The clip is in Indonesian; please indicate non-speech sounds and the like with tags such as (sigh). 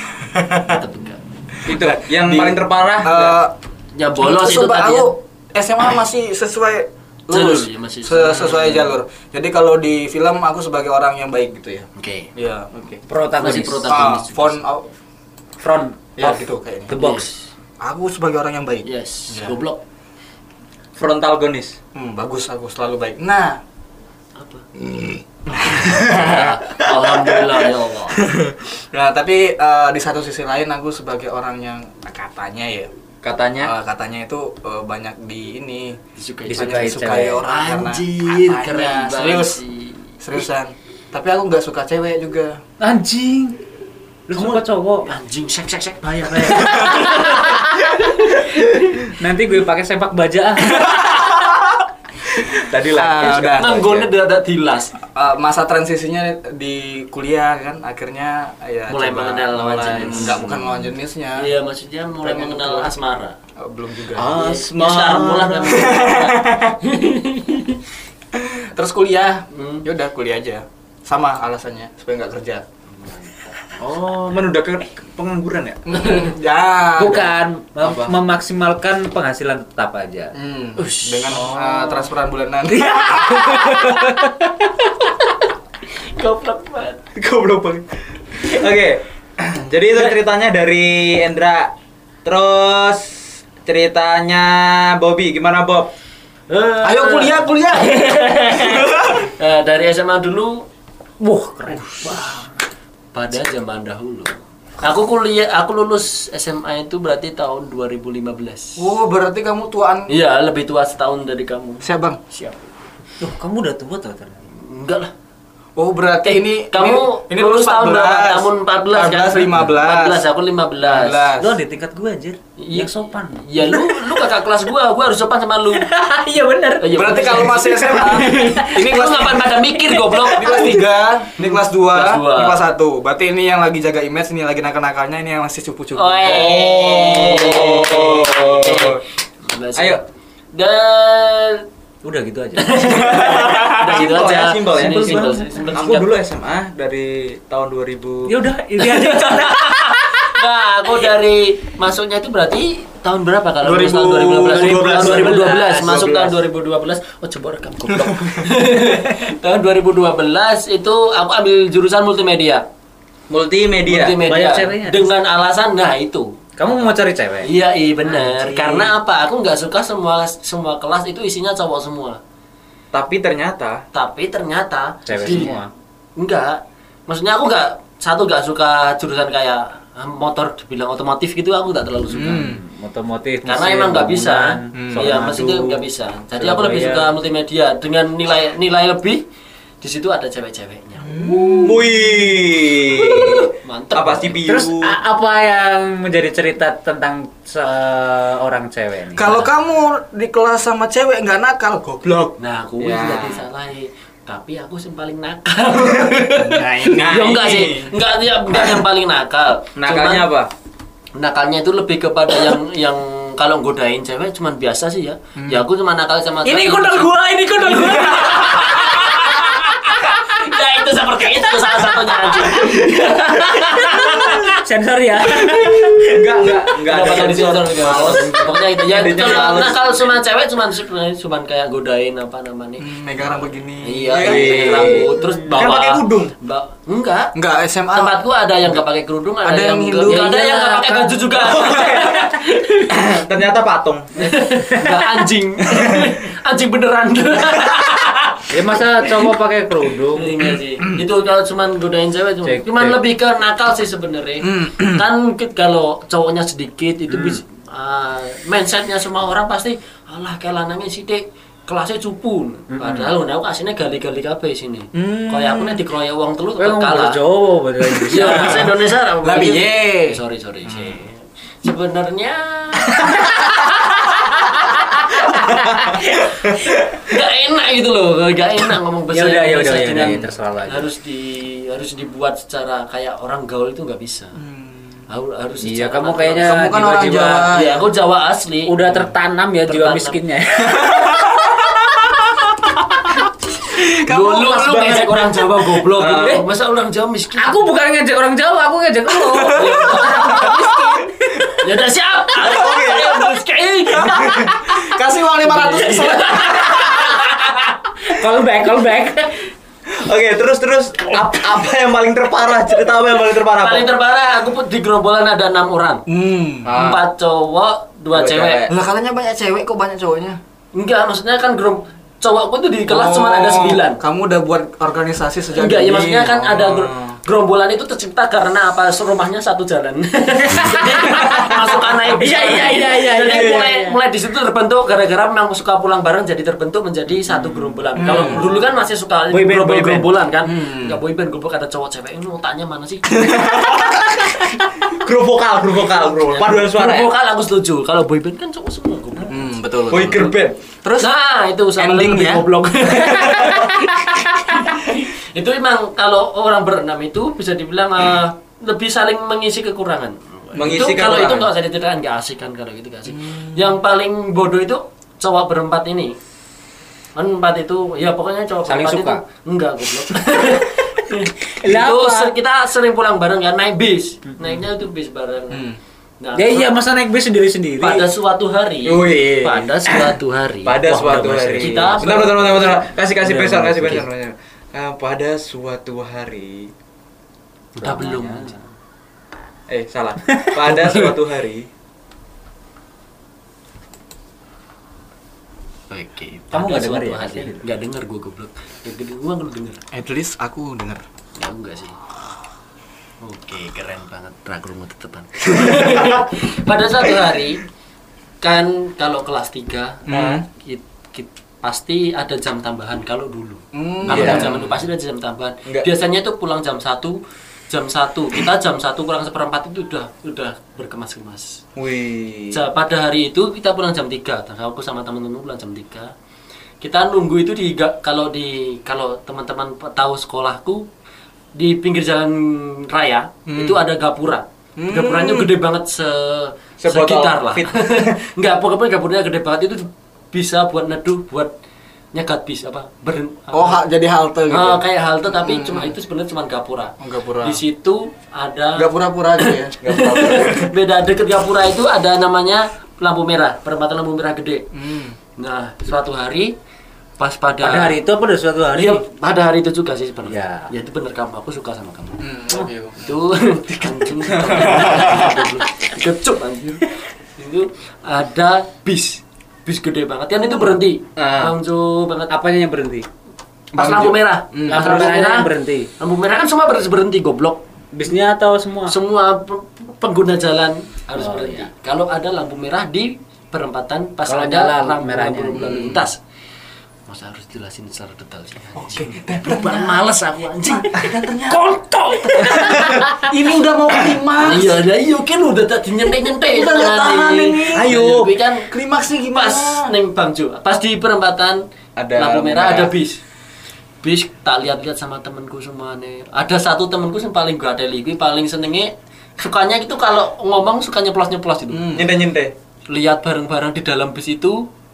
Tetep enggak Itu yang paling terparah. Ah. Eh, Ya bolos itu Sumpah, tadi aku ya SMA masih sesuai Jalur lurus ya, masih se- sesuai jalur jadi kalau di film aku sebagai orang yang baik gitu ya Oke iya oke protagonis Masih protagonis Ah, juga. phone out front ya of gitu kayaknya the box aku sebagai orang yang baik Yes, Ya. goblok (laughs) Frontal gonis. hmm, bagus aku selalu baik nah Apa? Alhamdulillah ya Allah nah tapi eh, di satu sisi lain aku sebagai orang yang katanya ya Katanya Ah. eh, katanya itu eh, banyak di ini Disukai banyak Disukai disukai cewek. orang Anjir, karena katanya. keren banget serius sih. seriusan tapi aku nggak suka cewek juga anjing lu suka cowok Anjing, sek sek sek, bayar (laughs) bayar nanti gue pakai sepak baja ah. tadi lah. Ah, udah. Nanggonnya udah ada dilas Eh, masa transisinya di kuliah kan akhirnya ya Mulai coba mengenal lawan mulai- jenis. nggak bukan lawan jenisnya Iya, maksudnya mulai mengenal asmara Eh, belum juga Asma. Ya, sekarang mulai kan. terus kuliah Hmm. yaudah kuliah aja sama alasannya supaya nggak (laughs) kerja (laughs) Oh, men udah ke ke pengangguran ya? (laughs) ya (laughs) bukan mem- Apa? memaksimalkan penghasilan tetap aja Hmm, Ush. Oh. dengan eh, transferan bulanan (laughs) Goblok banget Goblok banget. Oke. (clears throat) Jadi itu ceritanya dari Endra. Terus ceritanya Bobby gimana Bob? Eh, (laughs) ayo kuliah (laughs) kuliah eh, dari SMA dulu wah keren pada zaman dahulu. Aku kuliah, aku lulus SMA itu berarti tahun 2015. oh berarti kamu tuaan Iya, lebih tua setahun dari kamu. siapa bang Siap. Loh, kamu udah tua tuh ternyata Enggak lah. Oh berarti ini Eh, kamu ini, ini lulus tahun berapa? Tahun 14 kan? 14 15. 14, aku 15. 15. Lo di tingkat gue anjir. Iya. Yang (laughs) sopan. Ya lu lu kakak kelas gua, gua harus sopan sama (laughs) lu. Iya benar. Oh, iya, Berarti bener. kalau masih (laughs) SMA ini Lu kelas ngapain pada mikir goblok? ini kelas 3, ini kelas 2, Kelas dua. ini kelas 1. Berarti ini yang lagi jaga image, ini lagi nakal-nakalnya, ini yang masih cupu-cupu. eh. Oh. Ayo. Dan Udah gitu (laughs) aja. udah gitu Simpel aja. ya, simpel ya. Simpel, simpel, Simpel. simpel, Aku singkat. dulu ya. SMA dari tahun 2000. Ya udah, ini aja contoh. (laughs) Nah, aku dari masuknya itu berarti tahun berapa kalau lulus tahun 2012. 2012. 2012. Masuk tahun 2012. Oh, coba rekam (laughs) goblok. (laughs) tahun 2012 itu aku ambil jurusan multimedia. Multimedia. Banyak ceweknya. Dengan alasan nah itu. Kamu mau cari cewek? Iya, iya benar. Anjing. Karena apa? Aku nggak suka semua semua kelas itu isinya cowok semua. Tapi ternyata Tapi ternyata Cewek di- semua. Enggak. Maksudnya aku nggak satu nggak suka jurusan kayak eh, motor dibilang otomotif gitu aku nggak terlalu suka. Hmm. Otomotif. Karena mesin, emang nggak bisa. bangunan, Hmm. soal Iya, madu, maksudnya nggak bisa. Jadi aku Surabaya. lebih suka multimedia dengan nilai nilai lebih di situ ada cewek-ceweknya. Wih. Mantep. Ah, Apa CPU? Terus ah. a- apa yang menjadi cerita tentang seorang cewek ini? Kalau kamu di kelas sama cewek nggak nakal, goblok. Nah, aku Ya. jadi salah. eh. Tapi aku yang paling nakal. Nah, ya enggak sih. Enggak, ya, enggak yang paling nakal. Nakalnya Cuman, apa? Nakalnya itu lebih kepada yang yang kalau godain cewek cuman biasa sih ya. Hmm. Ya aku cuma nakal sama cewek. gua, ini kondol gua. Ya itu seperti itu salah satunya anjing. (laughs) sensor ya. Enggak, enggak, enggak ada Kenapa nggak sensor. disensor gitu? Pokoknya itu ya. Adanya Kalau halus. nakal cuma cewek cuman cuman kayak godain apa namanya. Megang rambut gini. Iya, Hmm. iya. iya, rambut terus bawa. Kan pakai kudung. Ba- enggak. Enggak SMA. Tempatku ada yang nggak pakai kerudung, ada, Ada yang nggak- hidung. ada yang nggak pakai Iya, baju juga. (laughs) ternyata patung. Nggak anjing, anjing beneran. Ya masa cowok pakai kerudung? Iya sih. Itu kalau cuman godain cewek cuma, Cek, cuman cek. lebih ke nakal sih sebenarnya. kan ke- kalau cowoknya sedikit itu bis- ah, mindsetnya semua orang pasti alah kayak lanangnya sidik kelasnya cupu. Padahal nah, aku aslinya gali-gali kabeh sini. Kayak aku nih dikeroyok Hmm. wong telu Kamu kalah. Jawa bahasa Inggris. Iya, bahasa Indonesia apa? Lah, piye? Sorry, sorry. sih. Sebenarnya Gak enak gitu loh, gak enak ngomong bahasa Yaudah, yaudah, Indonesia yaudah, dengan- yaudah, terserah lo aja. Harus di harus dibuat secara kayak orang gaul itu nggak bisa. Har- Harus Iya, secara kamu natural. kayaknya Hmm. Kamu kan orang jiwa-jiwa Jawa. Iya, aku Jawa asli. udah tertanam ya jiwa Tertanam. miskinnya. (laughs) Kamu lu lu ngejek orang Jawa goblok. Eh, masa orang Jawa miskin? aku (laughs) bukan ngejek orang Jawa, aku ngejek lo. ya udah siap. Ayo, miskin. Kasih uang 500 kesel. call back, call back. Oke, terus terus ap- apa yang paling terparah? Cerita apa yang paling terparah? Paling Pak? terparah aku pun di gerombolan ada enam orang. Hmm. Ah. Empat cowok, dua Dua cewek. Lah kan- katanya banyak cewek kok banyak cowoknya. Enggak, maksudnya kan grup cowokku tuh di kelas cuma Oh, ada sembilan. Oh, Kamu udah buat organisasi sejak Enggak, ya dini. maksudnya kan ada gr- Oh. gerombolan itu tercipta karena apa? Rumahnya satu (laughs) jalan. Jadi masukan naik bis. Iya, iya, iya, iya, Jadi iya, mulai iya. mulai di situ terbentuk gara-gara memang suka pulang bareng jadi terbentuk menjadi satu gerombolan. Kalau dulu kan masih Hmm. suka Boy band, Hmm. boy band. gerombolan kan. Enggak boyband, gerombolan ada cowok cewek. Ini otaknya mana (laughs) sih? Grup vokal, grup vokal, grup vokal. paduan suara. ya? Gerombolan aku setuju. Kalau boyband kan cowok semua goblok. Hmm, betul. Boy girl band. Terus nah itu sama ending lebih ya. goblok itu emang kalau orang berenam itu bisa dibilang eh, lebih saling mengisi kekurangan Mengisi itu, kalau itu kekurangan. nggak usah diceritain nggak asik kan kalau gitu nggak asik yang paling bodoh itu cowok berempat ini kan empat itu ya pokoknya cowok Saling berempat suka? itu enggak goblok Lah, itu apa? ser- kita sering pulang bareng kan naik bis naiknya itu bis bareng nah, Ya iya, masa naik bis sendiri-sendiri. pada suatu hari Wih. pada suatu hari Pada Wah, suatu udah masuk. hari. kita Bentar, bentar, bentar, bentar. Kasih kasih Udah, pesan, udah, kasih oke. pesan. pesan. Eh, pada suatu hari udah belum eh salah. (laughs) Pada suatu hari oke Kamu nggak dengar ya? nggak dengar gue goblok yang gede gue nggak denger at least aku denger. ya enggak sih oke keren banget rakur mau (laughs) tetepan pada suatu hari kan kalau kelas 3 Hmm. ki- ki- pasti ada jam tambahan kalau dulu. Hmm, kalau iya. zaman itu pasti ada jam tambahan. Enggak. Biasanya itu pulang jam 1 jam 1 kita jam 1 kurang seperempat itu udah udah berkemas-kemas. Wih. Ja- pada hari itu kita pulang jam 3 Terus aku sama teman-teman pulang jam 3 kita nunggu itu di ga- kalau di kalau teman-teman pe- tahu sekolahku di pinggir jalan raya Hmm. itu ada gapura gapuranya gede banget se Sebotol sekitar lah fit. (laughs) nggak pokoknya gapuranya gede banget itu bisa buat neduh buat nyegat bis apa beren Oh, ha- jadi halte gitu. Ah, kayak halte tapi cuma itu sebenarnya cuma gapura Oh, gapura. di situ ada Enggak pura-pura aja ya. Enggak pura-pura. (laughs) beda deket Gapura itu ada namanya lampu merah perempatan lampu merah gede Hmm. nah suatu hari pas pada, Pada hari itu apa pada suatu hari? Iya, pada hari itu juga sih sebenarnya Ya. ya itu bener kamu aku suka sama kamu Hmm, Oh, love iya. you. itu (laughs) anjing kecup anjir itu ada bis bis gede banget kan itu berhenti Ah. langsung banget Apanya yang berhenti? pas lampu merah pas Hmm, Lampu merahnya berhenti. lampu merah kan semua ber- berhenti goblok Bisnya atau semua? semua pe- pengguna jalan harus Oh, berhenti. iya. Kalau ada lampu merah di perempatan pas Kalau ada nyala lampu merahnya. lampu lalu lintas. Masa harus jelasin secara detail sih. Oke, bukan males aku anjing. Kontol. Ini udah mau klimaks. Iya, iya, iya, kan udah tak nyentek-nyentek. Udah nggak tahan ini. Ayo, tapi kan Klimaksnya gimana? pas neng Bangjo, pas di perempatan Ada lampu merah merah. ada bis. Bis tak lihat-lihat sama temenku semua nih. Ada satu temenku yang paling gak ada lagi, paling senengnya sukanya itu kalau ngomong suka nyeplos-nyeplos itu. Hmm. Nyende nyende. Lihat bareng-bareng di dalam bis itu